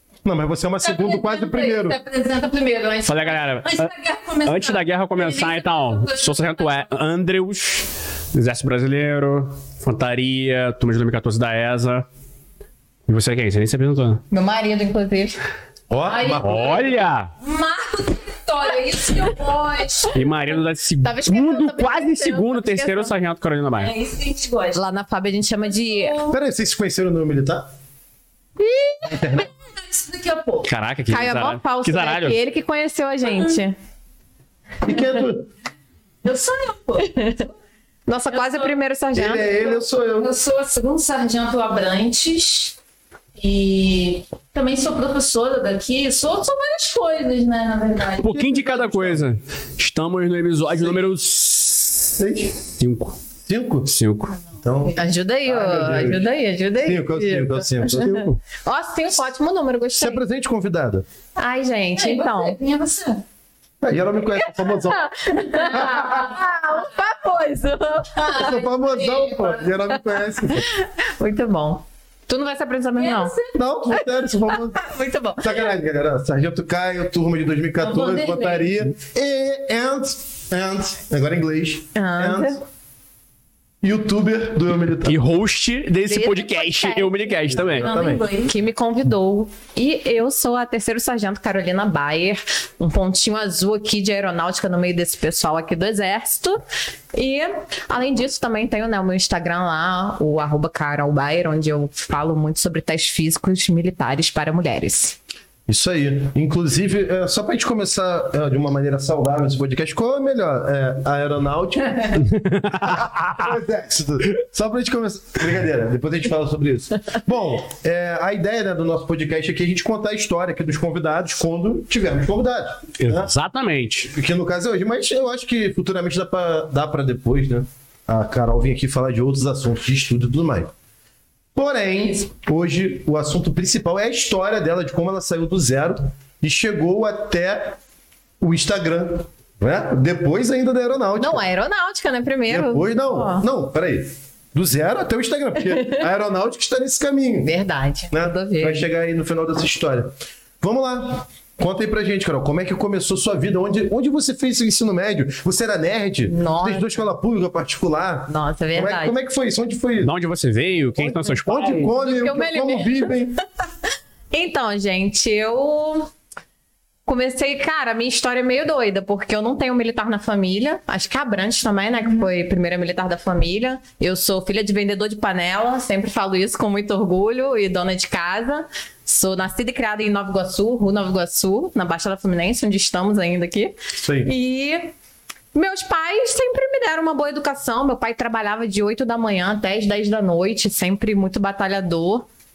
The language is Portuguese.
Não, mas você é Tá uma segundo, quase o primeiro. Se apresenta primeiro, antes. Fala aí, galera. Antes da guerra começar. Antes da guerra começar, então, sou sargento A- Andrews, do Exército Brasileiro, Infantaria, turma de 2014 da ESA. E você quem? Você nem se apresentou. né? Meu marido, inclusive. Ó, Aí. uma- Olha! Marco da Vitória, isso que eu gosto. é E marido da Tava esquecendo, segundo, tava quase esquecendo, segundo, tava terceiro esquecendo. sargento Carolina Maia. É isso que a gente gosta. Lá na FAB a gente chama de. Peraí, vocês se conheceram no militar? Isso daqui a pouco. Caraca, que Caio é mó zaralho. falso. Que né? zaralho. Que ele que conheceu a gente. E quem é tu? Eu sou eu, pô. Nossa, quase é primeiro sargento. Ele é ele, eu sou eu. Eu sou a segundo sargento Abrantes e também sou professora daqui. Sou, sou várias coisas, né, na verdade. Um pouquinho de cada coisa. Estamos no episódio número 5. Seis? Cinco? 5. Então. Ajuda aí, ó. Ai, meu Deus. ajuda aí, ajuda aí. Cinco, é o cinco, é o cinco. é o cinco. Ó, cinco, um ótimo número, Se gostei. apresente, convidada. Ai, gente, E você? então. Quem é você? Aí ela me conhece, famosão. Ah, um famoso. Eu sou famosão, pô. E ela me conhece. Muito bom. Tu não vai se apresentar mesmo, Quem é não. você? Não, sério, sou famoso. Muito bom. Sacanagem, galera. Sargento Caio, turma de 2014, Vanderlei. botaria. E, and, and, agora em inglês. And. Youtuber do Eu Militar. E host desse Desse podcast, podcast. eu minicast também. Não, também. inglês. que me convidou. E eu sou a terceiro sargento Carolina Bayer, um pontinho azul aqui de aeronáutica no meio desse pessoal aqui do Exército. E, além disso, também tenho né, o meu Instagram lá, o arroba Carol Bayer, onde eu falo muito sobre testes físicos militares para mulheres. Isso aí. Inclusive, é, só pra gente começar é, de uma maneira saudável esse podcast, qual é a melhor? É, a aeronáutica? O exército. Só pra gente começar. Brincadeira, depois a gente fala sobre isso. Bom, é, a ideia né, do nosso podcast aqui é a gente contar a história aqui dos convidados quando tivermos convidados. Né? Exatamente. Que no caso é hoje, mas eu acho que futuramente dá pra, dá pra depois, né? A Carol vir aqui falar de outros assuntos, de estudo e tudo mais. Porém, hoje o assunto principal é a história dela, de como ela saiu do zero e chegou até o Instagram, né? Depois ainda da aeronáutica. Não, aeronáutica, né? Primeiro. Depois não. Ó, Não, peraí. Do zero até o Instagram, porque a aeronáutica está nesse caminho. Verdade. Né? Tudo a Vai ver. chegar aí no final dessa história. Vamos lá. Conta aí pra gente, Carol, como é que começou sua vida? Onde, onde você fez seu ensino médio? Você era nerd? Nossa. Fez dois escola pública particular? Nossa, é Como é, verdade. como é que foi isso? Onde foi De isso? onde você veio? Quem são seus pais? Onde come? que eu Como me alimentei. vivem? Então, gente, eu comecei, cara, a minha história é meio doida, porque eu não tenho militar na família. Acho que a Brantes também, né, que foi a primeira militar da família. Eu sou filha de vendedor de panela, sempre falo isso com muito orgulho e dona de casa. Sou nascida e criada em Nova Iguaçu, Rua Nova Iguaçu, na Baixada Fluminense, onde estamos ainda aqui. Isso aí. E meus pais sempre me deram uma boa educação. Meu pai trabalhava de 8 da manhã até as 10 da noite, sempre muito batalhador.